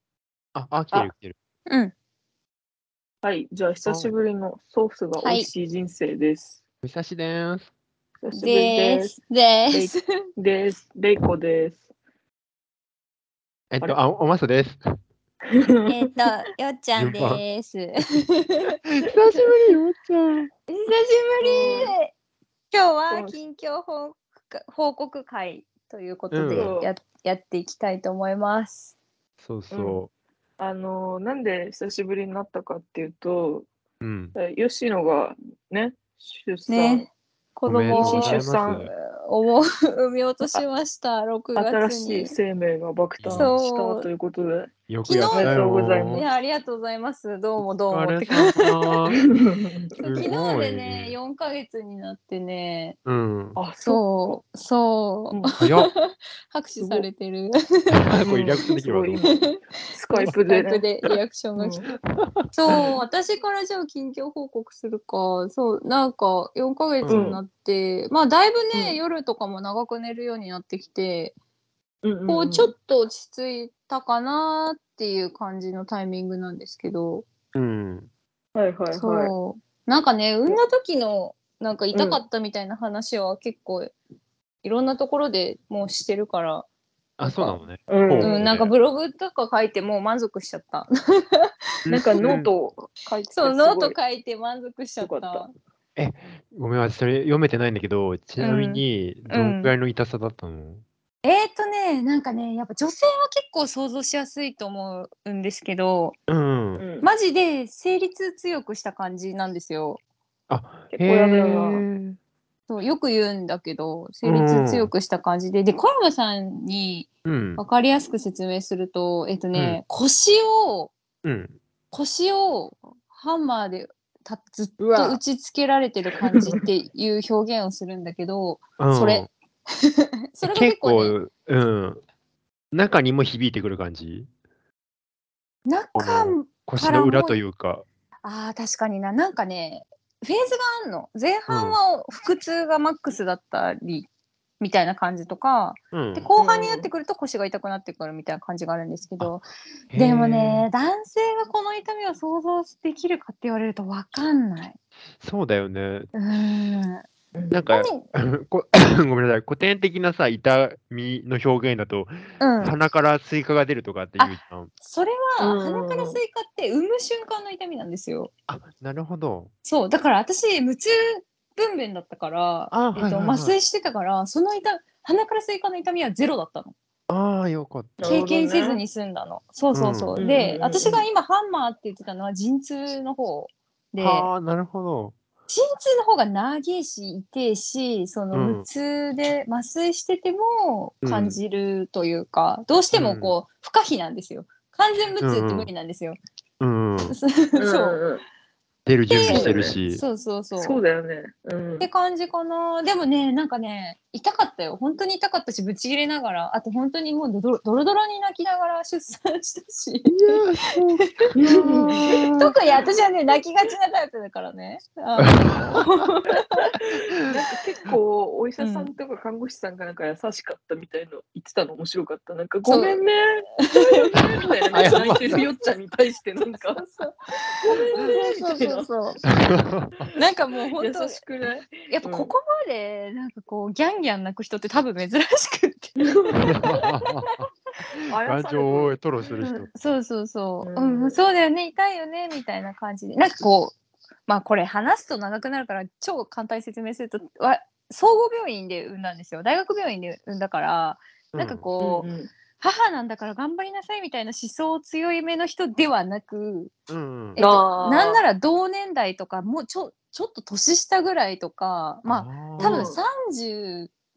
あ、あ、来てる来てる。うん。はい、じゃあ久しぶりのソースが美味しい人生です。武蔵です。久しぶりでですす。。です。です。レイコです。えっあれと、あ、おまさです。久えっと、よっちゃんです。久しぶり。しぶり、おっちゃん。今日は近況報告報告会ということでうんや,、やっていきたいと思います。そうそあのーなんで久しぶりになったかっていうと、う。うん。吉野がね、出産、ね、子おめで供とをうござい妊娠ま出す。産を産み落としました。6新月しにい。生命が爆誕したそうということ で、よくやったよ。昨日おめでとうございいまやありがとうございます。どうもどうあもれって感じ。す昨ごい日でね、4ヶ月になってね、うん。あ、そう。そう、そう、うん早っ。拍手されてる。早くリラックスできるわ。すごい今スカイプで、スカイプでリアクションうがん来て、そう、私からじゃあ近況報告するか。そう、なんか4ヶ月になって、まあだいぶね、うん夜とかも長く寝るようになってきて、うんうんうんこうちょっと落ち着いたかなっていう感じのタイミングなんですけど、うん。はいはいはい。そう、なんかね、産んだ時のなんか痛かったみたいな話は結構いろんなところでもうしてるから、あ、そうなのね。うほうん、なんかブログとか書いてもう満足しちゃった。なんかノートを書いててそう、すノごいート書いて満足しちゃっよかったた。うん。ごめん、私それ読めてないんだけど、ちなみに、どんくらいの痛さだったのえーとね、なんかね、やっぱ女性は結構想像しやすいと思うんですけど、うん。うんマジで生理痛強くした感じなんですよ。あ、結構やだよなへーそうよく言うんだけど、生理痛強くした感じで、で、小山さんにうん。分かりやすく説明すると、えっ、とね、腰を、うん。腰をハンマーでたずっうと打わ、ちつけられてる感じっていう表現をするんだけど、うんそれ。それが結結構ね、構、うん。中にも響いてくる感じ中も腰の裏というか。ああ確かにななんかねフェーズがあんの前半は腹痛がマックスだったり、みたいな感じとかうんで後半になってくると腰が痛くなってくるみたいな感じがあるんですけど、でもね男性がこの痛みを想像できるかって言われると分かんない。へーそうだよね。うーんなんか、こ ごめんなさい、古典的なさ、痛みの表現だと、うん、鼻からスイカが出るとかっていうじゃん。それはうん鼻からスイカって産む瞬間の痛みなんですよ。あ、なるほど。そうだから私無痛分娩だったから、あはいえっとはいはい麻酔してたからその痛鼻からスイカの痛みはゼロだったの。ああ、よかった。なる経ほどね験せずに済んだの。そうそうそうんう。うんうんでう、ん私が今ハンマーって言ってたのは陣痛の方で、ああ、なるほど。陣痛の方が長いし痛いし、そのうん無痛で麻酔しててもうん感じるというか、どうしてもこう不可避なんですよ。完全無痛って無理なんですよ。うん。そうそううんうん出る準備してるし。そうそうそう。そうだよね。うんって感じかな。でもね、なんかね、痛かったよ。本当に痛かったし、ぶち切れながら、あと本当にもうドロドロドロに泣きながら出産したし。うん特に私はね泣きがちなタイプだからね。 あのなんか結構お医者さんとか看護師さんがなんか優しかったみたいの言ってたの面白かった。なんかそうごめん ね、痛いよねみたいな謝ねった泣いてるよっちゃんに対してなんかそうごめんねそうみたいそうな。そう そう。なんかもう本当優しくない。やっぱここまでなんかこうギャンギャン泣く人って多分珍しくって。 感情を吐露する人。そうそうそう。ううんん、そうだよね痛いよねみたいな感じでなんかこうまあこれ話すと長くなるから超簡単に説明するとわ総合病院で産んだんですよ大学病院で産んだからなんかこう。母なんだから頑張りなさいみたいな思想強い目の人ではなく、うん。うんえっとあーなんなら同年代とかもうちょちょっと年下ぐらいとかまあ多う分ん30